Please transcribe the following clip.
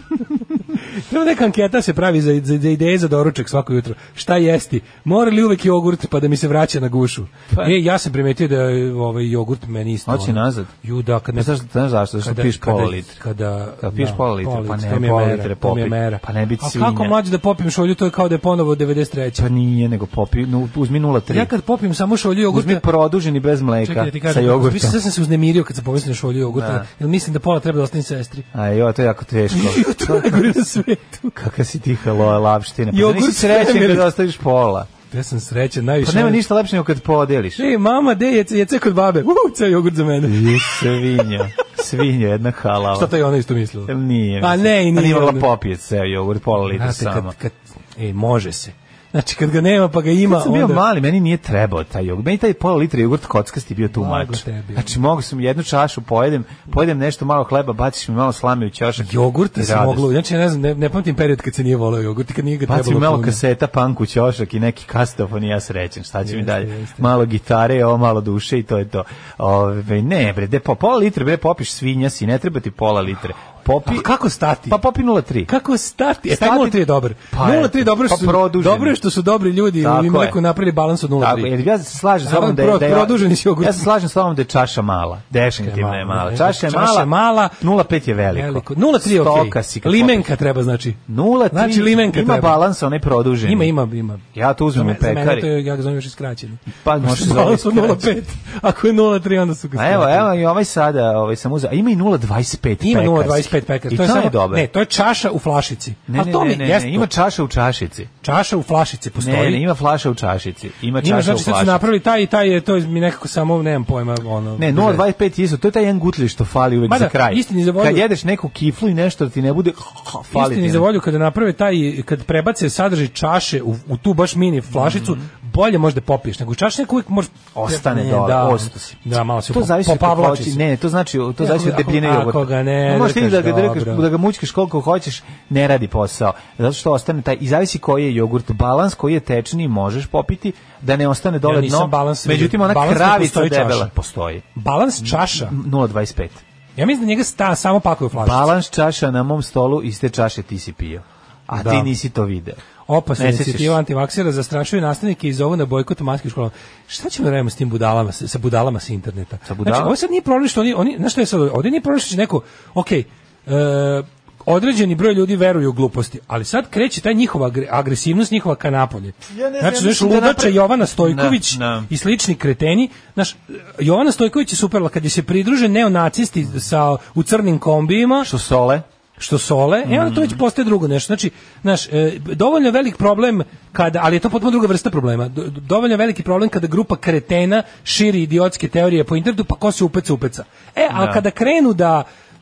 Treba neka anketa se pravi za, za, za ideje za doručak svako jutro. Šta jesti? Mora li uvek jogurt pa da mi se vraća na gušu? Pa- E, ja sam primetio da je ovaj jogurt meni isto... Hoće ono- nazad? Ju, da, kad ne... Ne znaš, znaš zašto, zašto Kada- piješ pola kada- litre. Kada, Kad piješ da, pola litre, pa ne, to mi je pola mera, litre to mi je popi, mera. pa ne bi A svinja. kako mlađe da popim šolju, to je kao da je ponovo 93. Pa nije, nego popi, no, uzmi 0,3. ja kad popim samo šolju jogurta... Uzmi produženi bez mleka Čekaj da ti sa kažem, jogurtom. mislim, sad sam se uznemirio kad sam pomislio na šolju jogurta, Da. jer mislim da pola treba da ostane sestri. A jo, to je jako teško. to je najgore na svetu. Kakva si ti halo, lapština. Pa da Jogurt nisi srećen svemirski. kad ostaviš pola. Ja sam srećan, najviše. Pa nema ništa lepše nego kad podeliš. Ej, mama, de, jece, jece kod babe. Uuu, ceo jogurt za mene. I svinja. Svinja, jedna halava. Šta to je ona isto mislila? Jel Pa Nije. A ne, i mislim. nije. A nije mogla ona. popije ceo jogurt, pola litra Znate, sama. kad, kad, ej, može se. Znači, kad ga nema, pa ga ima, Kad sam bio onda... mali, meni nije trebao taj jogurt. Meni taj pola litra jogurt kockasti bio tu Blago mač. tebi. Znači, mogu sam jednu čašu, pojedem, pojedem nešto malo hleba, baciš mi malo slame u ćošak. Jogurta i se radost. moglo, znači, ja ne znam, ne, ne pamtim period kad se nije voleo jogurt i kad nije ga Baci trebalo. mi malo puno. kaseta, punk u ćošak i neki kastofon i ja srećen. Šta će mi Jeste, dalje? jeste. Malo gitare, ovo malo duše i to je to. Ove, ne, bre, de, po, pola litre, bre, popiš svinja si, ne treba ti pola litre. Popi, A kako stati? Pa popi 0,3. Kako stati? E, taj Stati- 0,3 je dobar. Pa 0,3 je eto, dobro što, pa su, produženi. dobro je što su dobri ljudi Tako i je. mleko napravili balans od 0,3. Tako, jer ja se slažem s Naravno, vama da je, pro- da je produženi si jogurt. Ja se slažem s vama da je čaša mala. Definitivno je mala. Čaša je mala. Čaša je mala. 0,5 je veliko. Veliko. 0,3 je okej. Stoka si kad Limenka treba, znači. popiš. 0,3. Znači, limenka ima treba. balans onaj produženi. Ima, ima, ima. Ja to uzmem Za u me- za mene to pekari. je, ja ga zovem još i skraćeno. Pa može se Balans zovesti. od 0,5. Ako je 0,3, onda su ga A evo, skratili. evo i ovaj sada, ovaj sam uzeo. A Ima i 0,25 Ima pekarski. 0,25 pekar. I To je, samo, dobar. Ne, to je čaša u flašici. Ne, A ne, to ne, mi ne, jest ne, ima čaša u čašici. čaša u flašici Ne, postoji. ne, ima flaša u čašici. Ima čaša Ima, u znači sad su flašici. napravili taj i taj je, to je mi nekako samo, nemam pojma, ono... Ne, 0,25 je isto, to je taj jedan gutlj što fali uvek Mada, za kraj. da, istini za volju- Kad jedeš neku kiflu i nešto da ti ne bude, fali ti. Istini ne- za volju kada naprave taj kad prebace sadržaj čaše u, u tu baš mini flašicu, bolje možda popiješ nego čaša nek uvijek može Mhm. Ostane Ne, dole, da, ostao si. Da, malo se to po- zavisi od popavlači kakvoće- se. Ne, to znači to Ne, zavisi od ako- debljine ako jogurta. ga ne A možeš ti da drkaš, ga drkaš, dobro. da ga mućkaš koliko hoćeš, ne radi posao. Zato što ostane taj i zavisi koji je jogurt, balans koji je tečni možeš popiti da ne ostane dole Ja nisam dno. balans vidio. Međutim ona Balans ne kravica postoji čaša. debela postoji. Balans čaša. 0,25. Ja mislim da njega sta samo pakuje u flašicu. Balans čaša na mom stolu iste čaše ti si pio. A Da. ti nisi to video. Opasna Ne sećaš inicijativa da antivaksera zastrašuje nastavnike i zovu na bojkot maske u školama. Šta ćemo da radimo s tim budalama, sa sa budalama sa interneta? Sa budalama? Znači, ovo sad nije problem što oni, oni znaš šta je sad, ovdje nije problem što će neko, ok, e, određeni broj ljudi veruju u gluposti, ali sad kreće ta njihova agre- agresivnost, njihova kanapolje. Ja ne znam, znači, ja znaš, mislim da ludača napre- Jovana Stojković Ne, ne. i slični kreteni, znaš, Jovana Stojković je superla, kad je se pridruže neonacisti sa, u crnim kombijima, Što sole? što sole, e onda to Mhm. već postaje drugo nešto. Znači, znaš, e, dovoljno je velik problem kada, ali je to potpuno druga vrsta problema. Do- Dovoljno je veliki problem kada grupa kretena širi idiotske teorije po internetu, pa ko se upeca, upeca. E, ali Da. kada krenu da